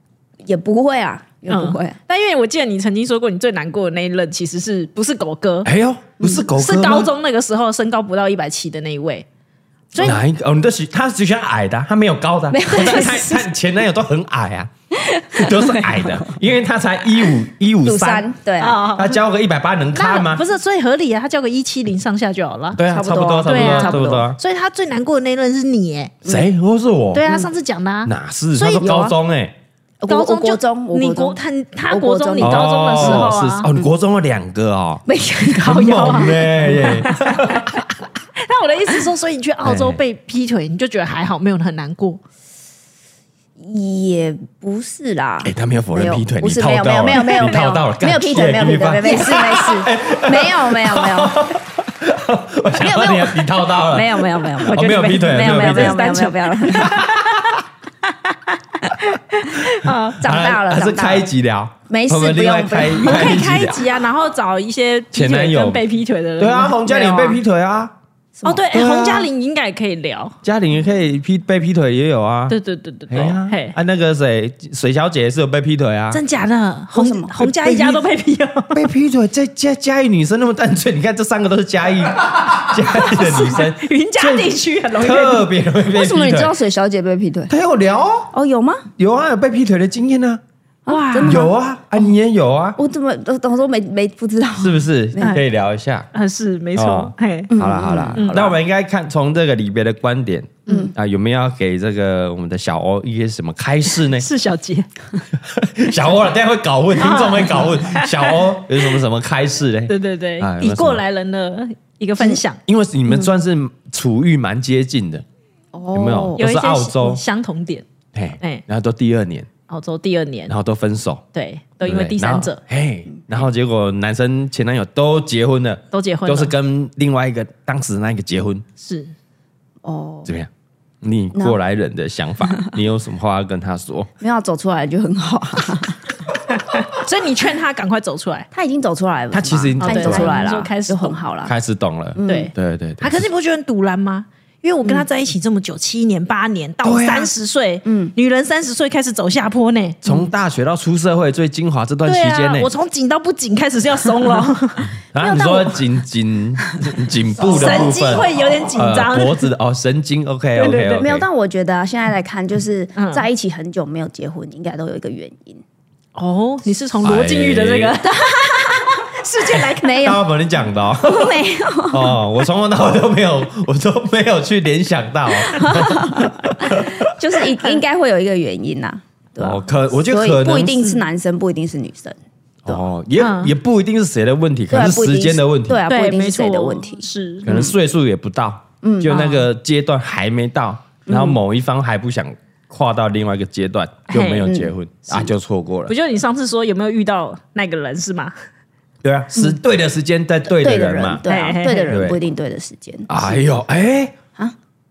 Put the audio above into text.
也不会啊，也不会嗯。但因为我记得你曾经说过，你最难过的那一任其实是不是狗哥？哎呦，不是狗哥吗是高中那个时候身高不到一百七的那一位。所以哪一个？哦，你都喜他只喜欢矮的，他没有高的啊。没有但他就是他前男友都很矮啊，都是矮的，因为他才一五一五鲁三山，对啊，哦，他交个一百八能那看吗不？是，所以合理啊，他叫个一七零上下就好了。对啊，差差不不多，差多不对多，啊差不多啊。所以他最难过的那一任是你耶，谁？不是我？对啊，上次讲的啊，哪是？所他以说有啊高中哎，我高我中就国中，我你国国中他他我国国中中你高中的时候哦啊是，哦，你国中有两个哦， 没想到高很腰啊猛。嘞耶！那我的意思是说，所以你去澳洲被劈腿，你就觉得还好，没有很难 过。也不是啦。哎，他没有否认没有劈腿，不你是套没有没到有了，没有没有你没套到有了，没有劈腿没有劈腿没干事没事没有没有 没有我想到你没有你套到了，没有没有没有没有哦没有劈腿，没有没有没有没有单纯没有 没有，啊，哦长大了还是长大开一了，集聊，没事我们另外不用不开用我们可以集开一聊集啊，然后找一些劈前男腿友跟被劈腿的人。对啊，洪嘉玲被劈腿啊，哦，对，对啊洪嘉玲应该也可以聊。嘉玲也可以劈被劈腿也有啊，对对对对哎对哦呀，，嘿，啊那个谁水小姐也是有被劈腿啊，真假的？为什洪么洪嘉一家都被劈 了。被劈腿，在嘉嘉义女生那么单纯，你看这三个都是嘉义 嘉义的女生， 云嘉地区很容易被劈特别容易被为劈什么腿你知。道水小姐被劈腿？他有聊哦，哦，有吗？有啊，有被劈腿的经验呢，哇，有啊，啊你也有啊，我怎么都我都没没不知道？是不是？哎可以聊一下。啊，是没哦错，嘿，好了好了，嗯那我们应该看从这个离别的观点，嗯啊，有没有要给这个我们的小欧一些什么开示呢？是 小杰，小欧了，大家会搞混，听众会搞 混。小欧有什么什么开示呢？对对对哎，以过来人的一个分享，因为你们算是处遇蛮接近嗯的，有有没有有一我是些澳洲相同点。嘿哎，然后都第二年，澳洲第二年然，后都分手，对，都对因不对为第三者，，然后嘿，然后结果男生前男友都结婚了，都结婚都了是跟另外一个当时那一个结婚，是哦，怎么样？你过来人的想 法，你有什么话要跟他说？没有走出来就很好 啊。所以你劝他赶快走出来，他已经走出来了，哦他其实已经他已经走走出出来来了了，就开始就很好了。开始懂了，对对对啊，对，可是你不觉得很堵然吗？因为我跟他在一起这么久，七年八年，到对啊三十岁，嗯，女人三十岁开始走下坡呢。从大学到出社会最精华这段期嗯对间啊内，，我从紧到不紧开始是要松了，然后你没有说但我颈 颈颈部的神部经分，会有点紧张呃，脖子的哦，神经 OK 对 OK 对 OK，没有，但我觉得啊，现在来看，就是在一起很久没有结婚，应该都有一个原因。哦，你是从罗晋玉的这个哎事件来看，没有，大部分你讲的 哦，没有，哦，我从头到尾都没有，我都没有去联想到。哦就是应应该会有一个原因呐，对吧哦，？可我觉得所可以能不一定是男生，不一定是女生，哦，也嗯也不一定是谁的问题，可对啊，能不是一定时间的问题，对啊，不一对，定嗯是没错谁的问题。是可能岁数也不到，嗯就那个阶段还没到，然后某一方还不想跨到另外一个阶段，就没有结婚啊，就错过了嗯不。就你上次说有没有遇到那个人是吗？对啊，是嗯对的时间在对的对的人嘛人，。对啊，嘿嘿对的对人不一定对的时间。哎呦，哎